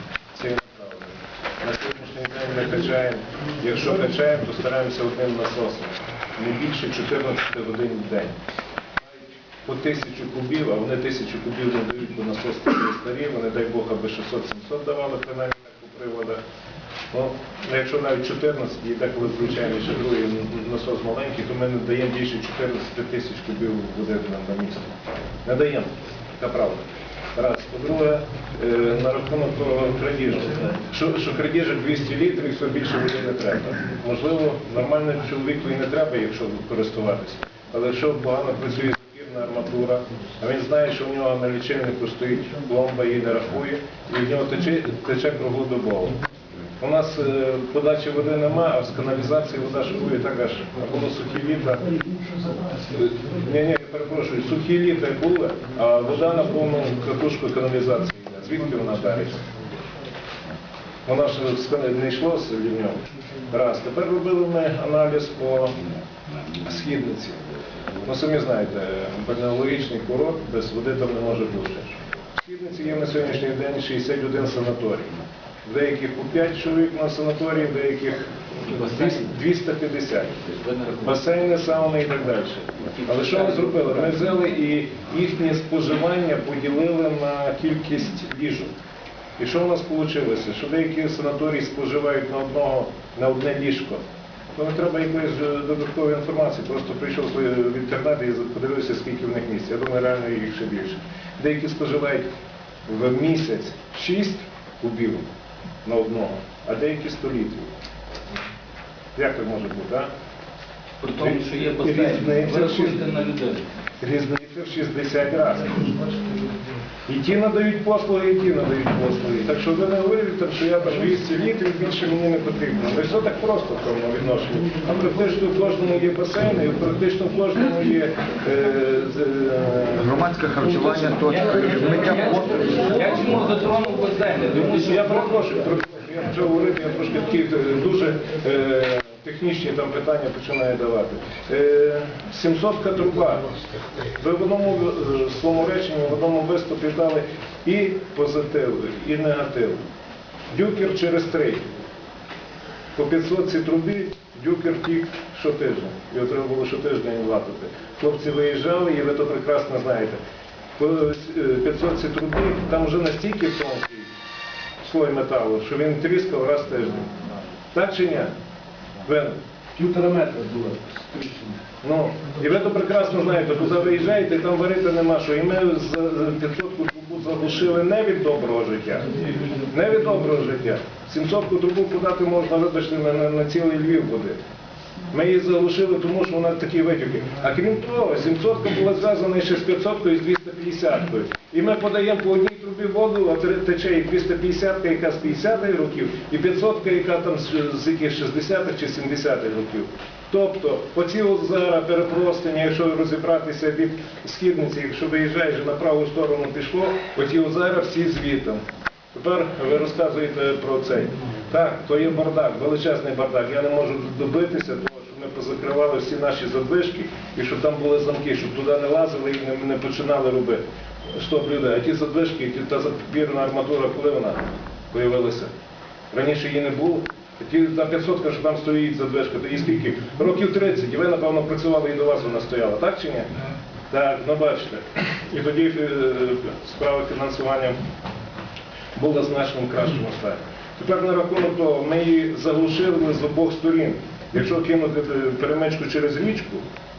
це неправда. На сьогоднішній день ми качаємо, якщо качаємо, то стараємося одним насосом. Не більше 14 годин в день. По тисячу кубів, а вони тисячу кубів не дають, бо насос такий старі, вони, дай Бог, аби 600-700 давали, принаймні у приводах. Ну, якщо навіть 14, і деколи включаємо ще другий насос маленький, то ми не даємо більше 14 тисяч кубів води на, місто. Не даємо, така правда. Раз. По-друге, е, на рахунок крадіжок. Що, що крадіжок 200 літрів, все більше води не треба. Можливо, нормальному чоловіку і не треба, якщо користуватися. Але якщо погано працює запірна арматура, а він знає, що в нього на лічильнику стоїть пломба і не рахує, і в нього тече, тече круглодобово. У нас е, подачі води нема, а з каналізації вода шкує так аж а сухі літа. Ні, ні, перепрошую, сухі літа були, а вода на повну катушку каналізації. йде. Звідки вона береться? Вона ж не йшло з лівньом. Раз. Тепер робили ми аналіз по східниці. Ну, самі знаєте, бальнеологічний курорт без води там не може бути. В східниці є на сьогоднішній день 61 санаторій. Деяких по 5 чоловік на санаторії, деяких 250. Басейни, сауни і так далі. Але що ми зробили? Ми взяли і їхнє споживання поділили на кількість ліжок. І що в нас вийшло? Що деякі санаторії споживають на одного на одне ліжко. То не треба якоїсь е, додаткової інформації. Просто прийшов в інтернет і подивився, скільки в них місць. Я думаю, реально їх ще більше. Деякі споживають в місяць 6 кубів на одного, а деякі 100 літрів. Як так може бути, а? При тому, що є басейн, ви рахуєте на людей. Різниця в 60 разів. І ті надають послуги, і ті надають послуги. Так що ви не говорите, що я там 200 літрів, більше мені не потрібно. Не все так просто в тому відношенні. А практично в кожному є басейн, і практично в кожному є е, е, Громадське харчування, точка, миття посуду. Я чому затронув басейни? Тому що Я перепрошую, перепрошую, я почав говорити, я трошки такі е, дуже е, технічні там питання починаю давати. Е, 700 труба. Ви в одному е, своєму реченні, в одному виступі дали і позитив, і негатив. Дюкер через три. По 500 ці трубі дюкер тік щотижня. Його треба було щотижня латити. Хлопці виїжджали, і ви то прекрасно знаєте. По е, 500 ці трубі там вже настільки тонкий слой металу, що він тріскав раз в тиждень. Так чи ні? Вен? Півтора метра було. Ну, і ви то прекрасно знаєте, куди виїжджаєте, там варити нема що. І ми з 500 трубу заглушили не від доброго життя. Не від доброго життя. 700 трубу подати можна, вибачте, на, на, на цілий Львів води. Ми її заглушили, тому що вона такі витоки. А крім того, 700 була зв'язана ще з 500 і з 250. І ми подаємо по одній трубі воду, а тече і 250, яка з 50-х років, і 500, яка там з, яких 60-х чи 70-х років. Тобто, оці озера, перепростення, якщо розібратися від східниці, якщо виїжджаєш на праву сторону пішло, оці озера всі звітом. Тепер ви розказуєте про цей. Так, то є бардак, величезний бардак. Я не можу добитися того, ми позакривали всі наші задвижки і щоб там були замки, щоб туди не лазили і не, починали робити. Стоп, люди, а ті задвижки, ті- та запірна арматура, коли вона появилася? Раніше її не було. Ті за 500, що там стоїть задвижка, то їй скільки? Років 30, і ви, напевно, працювали і до вас вона стояла, так чи ні? Так, ну бачите. І тоді е, справа фінансування була значно в кращому стані. Тепер на рахунок того, ми її заглушили з обох сторін. Якщо кинути е, перемичку через річку,